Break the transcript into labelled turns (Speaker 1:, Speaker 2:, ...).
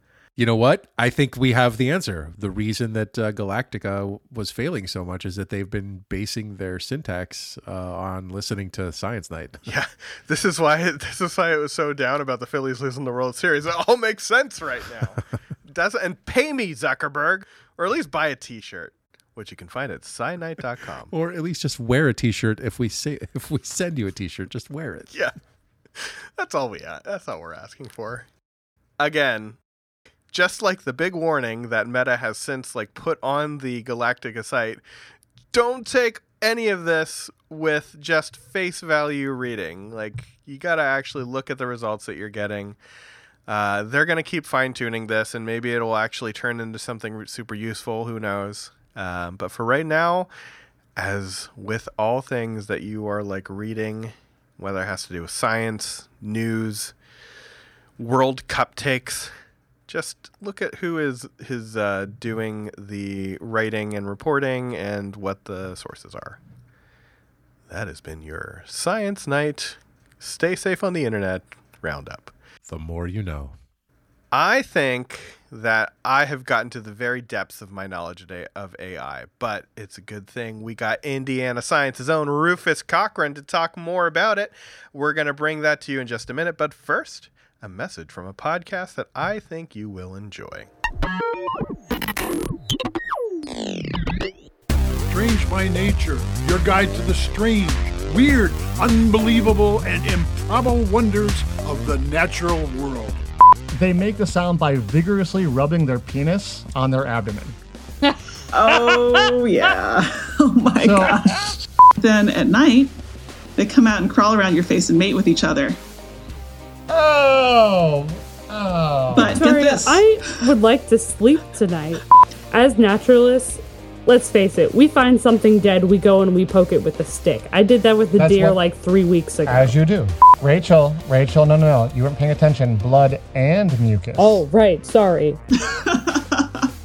Speaker 1: You know what? I think we have the answer. The reason that uh, Galactica was failing so much is that they've been basing their syntax uh, on listening to Science Night.
Speaker 2: Yeah, this is why this is why it was so down about the Phillies losing the World Series. It all makes sense right now. Does and pay me Zuckerberg, or at least buy a T-shirt, which you can find at SciNight.com.
Speaker 1: or at least just wear a T-shirt. If we say if we send you a T-shirt, just wear it.
Speaker 2: yeah, that's all we. That's all we're asking for. Again, just like the big warning that Meta has since like put on the Galactica site, don't take any of this with just face value reading. Like you got to actually look at the results that you're getting. Uh, they're going to keep fine tuning this, and maybe it'll actually turn into something super useful. Who knows? Um, but for right now, as with all things that you are like reading, whether it has to do with science, news, World Cup takes, just look at who is is uh, doing the writing and reporting and what the sources are. That has been your Science Night. Stay safe on the internet roundup.
Speaker 1: The more you know.
Speaker 2: I think that I have gotten to the very depths of my knowledge today of AI, but it's a good thing we got Indiana Science's own Rufus Cochran to talk more about it. We're going to bring that to you in just a minute, but first, a message from a podcast that I think you will enjoy.
Speaker 3: Strange by Nature, your guide to the strange, weird, unbelievable, and improbable wonders of the natural world.
Speaker 4: They make the sound by vigorously rubbing their penis on their abdomen.
Speaker 5: Oh yeah. Oh my
Speaker 4: So-
Speaker 5: gosh. Then at night, they come out and crawl around your face and mate with each other.
Speaker 4: Oh, oh.
Speaker 5: But
Speaker 6: Sorry,
Speaker 5: get this.
Speaker 6: I would like to sleep tonight. As naturalists, let's face it, we find something dead, we go and we poke it with a stick. I did that with the
Speaker 4: That's
Speaker 6: deer
Speaker 4: what-
Speaker 6: like three weeks ago.
Speaker 4: As you do. Rachel, Rachel, no, no, no. You weren't paying attention. Blood and mucus.
Speaker 6: oh, right, sorry.